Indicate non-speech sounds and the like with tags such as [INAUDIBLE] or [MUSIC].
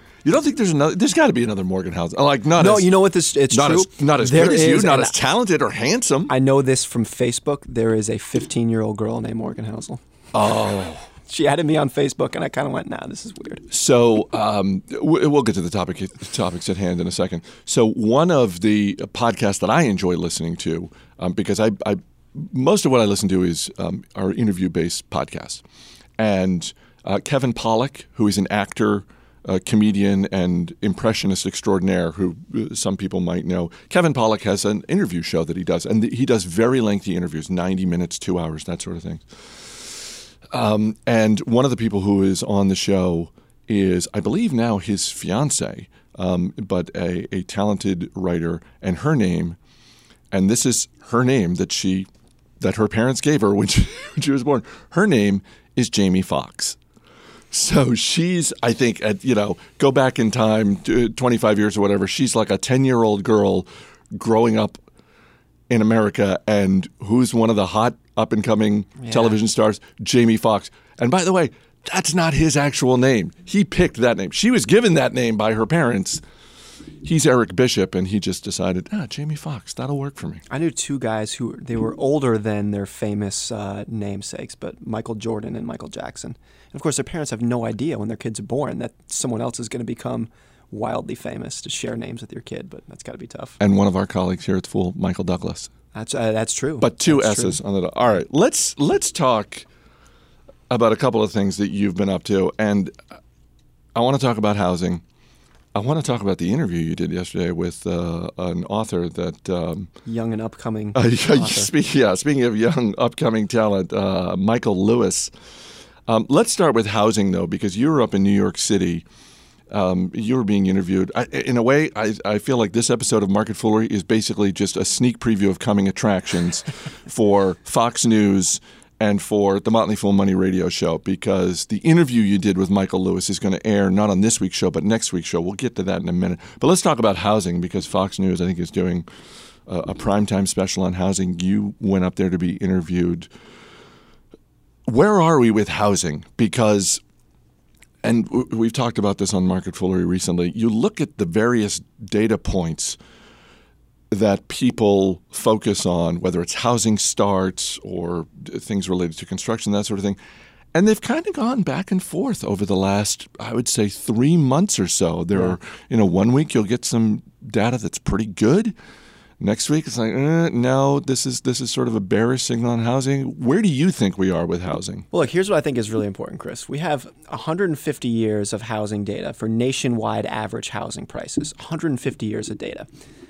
You don't think there's another? There's got to be another Morgan Housel. Like not No, as, you know what this? It's not true. as not as There good as you, not as talented or handsome. I know this from Facebook. There is a 15 year old girl named Morgan Housel. oh, She added me on Facebook, and I kind of went, "Nah, this is weird." So um, we'll get to the topic topics at hand in a second. So one of the podcasts that I enjoy listening to, um, because I, I most of what I listen to is um, are interview based podcasts, and uh, Kevin Pollak, who is an actor. A comedian and impressionist extraordinaire, who uh, some people might know. Kevin Pollak has an interview show that he does, and he does very lengthy interviews, ninety minutes, two hours, that sort of thing. Um, and one of the people who is on the show is, I believe, now his fiance, um, but a, a talented writer. And her name, and this is her name that she, that her parents gave her when [LAUGHS] she, when she was born. Her name is Jamie Fox. So she's, I think, at you know, go back in time, uh, 25 years or whatever. She's like a 10 year old girl growing up in America, and who's one of the hot up and coming television stars? Jamie Foxx. And by the way, that's not his actual name. He picked that name. She was given that name by her parents. He's Eric Bishop, and he just decided, ah, Jamie Foxx, that'll work for me. I knew two guys who they were older than their famous uh, namesakes, but Michael Jordan and Michael Jackson. And of course, their parents have no idea when their kids are born that someone else is going to become wildly famous to share names with your kid. But that's got to be tough. And one of our colleagues here at Fool, Michael Douglas. That's uh, that's true. But two That's true. S's on the. All right, let's let's talk about a couple of things that you've been up to, and I want to talk about housing. I want to talk about the interview you did yesterday with uh, an author that. Um, young and upcoming. uh, [LAUGHS] author. [LAUGHS] speak, yeah, speaking of young upcoming talent, uh, Michael Lewis. Um, let's start with housing though, because you were up in New York City. Um, you were being interviewed. I, in a way, I, I feel like this episode of Market Foolery is basically just a sneak preview of coming attractions [LAUGHS] for Fox News and for the Motley Fool Money Radio Show because the interview you did with Michael Lewis is going to air not on this week's show but next week's show. We'll get to that in a minute. But let's talk about housing because Fox News, I think, is doing a, a primetime special on housing. You went up there to be interviewed. Where are we with housing? Because and we've talked about this on Market Foolery recently. You look at the various data points that people focus on, whether it's housing starts or things related to construction, that sort of thing. And they've kind of gone back and forth over the last, I would say, three months or so. There are, you know, one week you'll get some data that's pretty good. Next week it's like, eh, no, this is this is sort of a bearish signal on housing. Where do you think we are with housing? Well, look, here's what I think is really important, Chris. We have 150 years of housing data for nationwide average housing prices. 150 years of data.